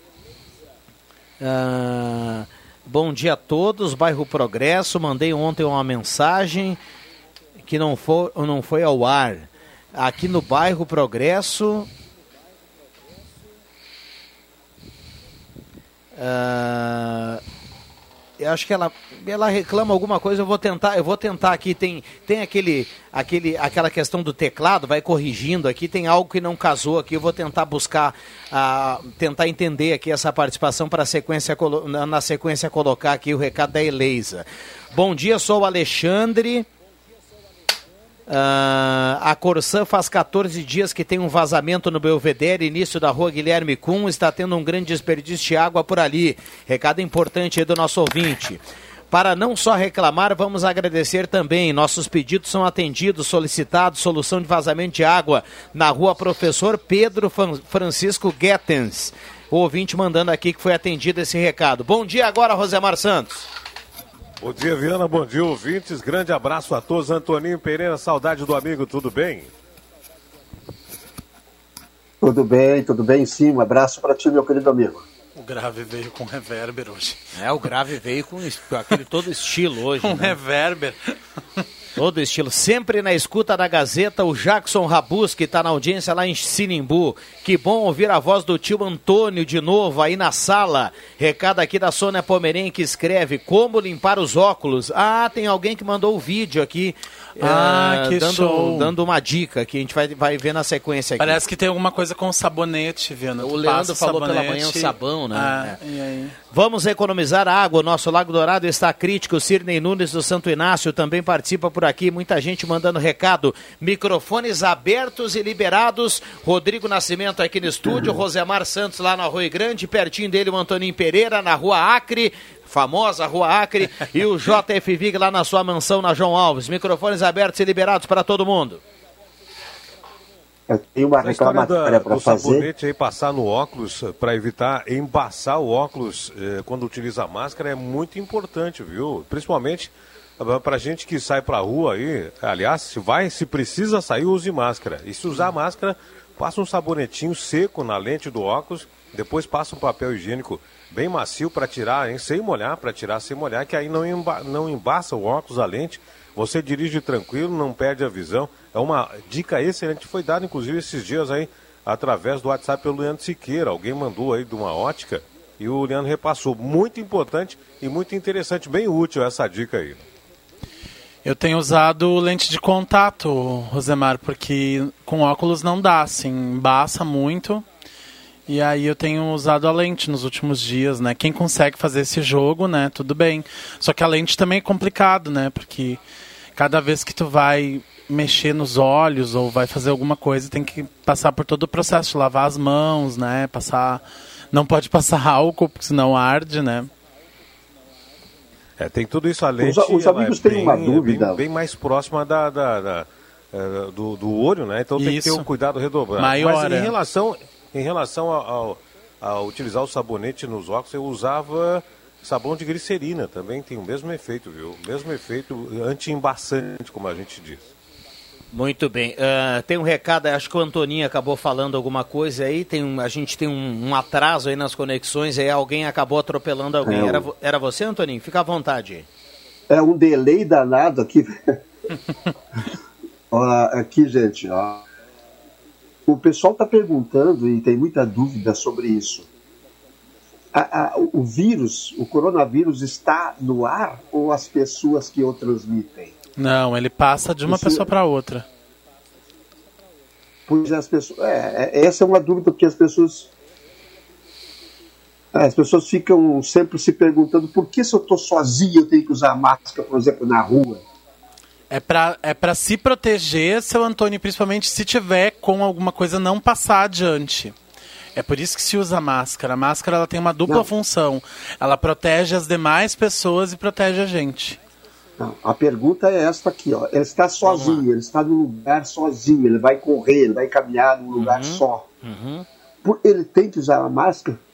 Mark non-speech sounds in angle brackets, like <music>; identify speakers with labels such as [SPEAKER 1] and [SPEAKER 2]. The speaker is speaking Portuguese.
[SPEAKER 1] Ah, bom dia a todos, bairro Progresso. Mandei ontem uma mensagem que não foi, não foi ao ar. Aqui no bairro Progresso. Uh, eu acho que ela, ela reclama alguma coisa, eu vou tentar, eu vou tentar aqui, tem, tem aquele, aquele, aquela questão do teclado, vai corrigindo aqui, tem algo que não casou aqui, eu vou tentar buscar, uh, tentar entender aqui essa participação para sequência, na sequência colocar aqui o recado da Eleisa. Bom dia, sou o Alexandre. Uh, a Corsã faz 14 dias que tem um vazamento no Belvedere, início da rua Guilherme Kuhn, está tendo um grande desperdício de água por ali. Recado importante aí do nosso ouvinte. Para não só reclamar, vamos agradecer também. Nossos pedidos são atendidos, solicitados, solução de vazamento de água na rua Professor Pedro Francisco Guetens. O ouvinte mandando aqui que foi atendido esse recado. Bom dia agora, Rosemar Santos.
[SPEAKER 2] Bom dia, Viana. Bom dia, ouvintes. Grande abraço a todos. Antoninho Pereira, saudade do amigo, tudo bem?
[SPEAKER 3] Tudo bem, tudo bem sim. Um abraço para ti, meu querido amigo.
[SPEAKER 4] O grave veio com reverber hoje.
[SPEAKER 1] É, o grave veio com aquele todo estilo hoje. <laughs>
[SPEAKER 4] Com
[SPEAKER 1] né?
[SPEAKER 4] reverber.
[SPEAKER 1] Todo estilo. Sempre na escuta da Gazeta, o Jackson Rabus, que está na audiência lá em Sinimbu. Que bom ouvir a voz do tio Antônio de novo aí na sala. Recado aqui da Sônia Pomerém que escreve como limpar os óculos. Ah, tem alguém que mandou o vídeo aqui.
[SPEAKER 4] Ah, é, que
[SPEAKER 1] dando,
[SPEAKER 4] show.
[SPEAKER 1] dando uma dica que a gente vai, vai ver na sequência aqui.
[SPEAKER 4] Parece que tem alguma coisa com sabonete, Viana.
[SPEAKER 1] O Leandro falou pela manhã o sabão, né?
[SPEAKER 4] Ah, é. e aí?
[SPEAKER 1] Vamos economizar água. Nosso Lago Dourado está crítico. Sirnei Nunes do Santo Inácio também participa por aqui. Muita gente mandando recado. Microfones abertos e liberados. Rodrigo Nascimento aqui no estúdio. Rosemar Santos lá na Rua Grande. Pertinho dele o Antoninho Pereira na Rua Acre famosa Rua Acre, e o <laughs> JF Vig lá na sua mansão na João Alves. Microfones abertos e liberados para todo mundo.
[SPEAKER 3] Eu tenho uma reclamatória para fazer. O sabonete
[SPEAKER 2] aí passar no óculos para evitar embaçar o óculos eh, quando utiliza a máscara é muito importante, viu? Principalmente eh, para gente que sai para a rua aí. Aliás, se vai, se precisa sair, use máscara. E se usar máscara, passa um sabonetinho seco na lente do óculos, depois passa um papel higiênico bem macio para tirar, hein, sem molhar, para tirar sem molhar, que aí não, emba não embaça o óculos, a lente. Você dirige tranquilo, não perde a visão. É uma dica excelente, foi dada inclusive esses dias aí através do WhatsApp pelo Leandro Siqueira. Alguém mandou aí de uma ótica e o Leandro repassou. Muito importante e muito interessante, bem útil essa dica aí.
[SPEAKER 4] Eu tenho usado lente de contato, Rosemar, porque com óculos não dá, assim, embaça muito. E aí eu tenho usado a lente nos últimos dias, né? Quem consegue fazer esse jogo, né? Tudo bem. Só que a lente também é complicado, né? Porque cada vez que tu vai mexer nos olhos ou vai fazer alguma coisa, tem que passar por todo o processo, lavar as mãos, né? Passar, não pode <laughs> passar álcool, porque senão arde, né?
[SPEAKER 2] É, tem tudo isso a lente.
[SPEAKER 3] Os, os amigos é têm uma dúvida.
[SPEAKER 2] Bem, bem, mais próxima da, da, da é, do, do olho, né? Então tem isso. que ter um cuidado redobrado.
[SPEAKER 4] Maior,
[SPEAKER 2] Mas em
[SPEAKER 4] é.
[SPEAKER 2] relação em relação ao, a utilizar o sabonete nos óculos, eu usava sabão de glicerina, também tem o mesmo efeito, viu? O mesmo efeito anti-embaçante, como a gente diz.
[SPEAKER 1] Muito bem. Uh, tem um recado, acho que o Antoninho acabou falando alguma coisa aí. Tem um, a gente tem um, um, atraso aí nas conexões, aí alguém acabou atropelando alguém. É, era, era você, Antoninho? Fica à vontade.
[SPEAKER 3] É um delay danado aqui. <laughs> aqui, gente, ó. O pessoal está perguntando e tem muita dúvida sobre isso. A, a, o vírus, o coronavírus, está no ar ou as pessoas que o transmitem?
[SPEAKER 4] Não, ele passa de uma isso, pessoa para outra.
[SPEAKER 3] Pois as pessoas. É, é, essa é uma dúvida porque as pessoas. As pessoas ficam sempre se perguntando por que se eu estou sozinho eu tenho que usar máscara, por exemplo, na rua.
[SPEAKER 4] É para é pra se proteger, seu Antônio, principalmente se tiver com alguma coisa não passar adiante. É por isso que se usa máscara. A máscara ela tem uma dupla não. função. Ela protege as demais pessoas e protege a gente.
[SPEAKER 3] Não, a pergunta é esta aqui, ó. Ele está sozinho, ele está num lugar sozinho, ele vai correr, ele vai caminhar num lugar uhum. só. Uhum. Por, ele tem que usar a máscara?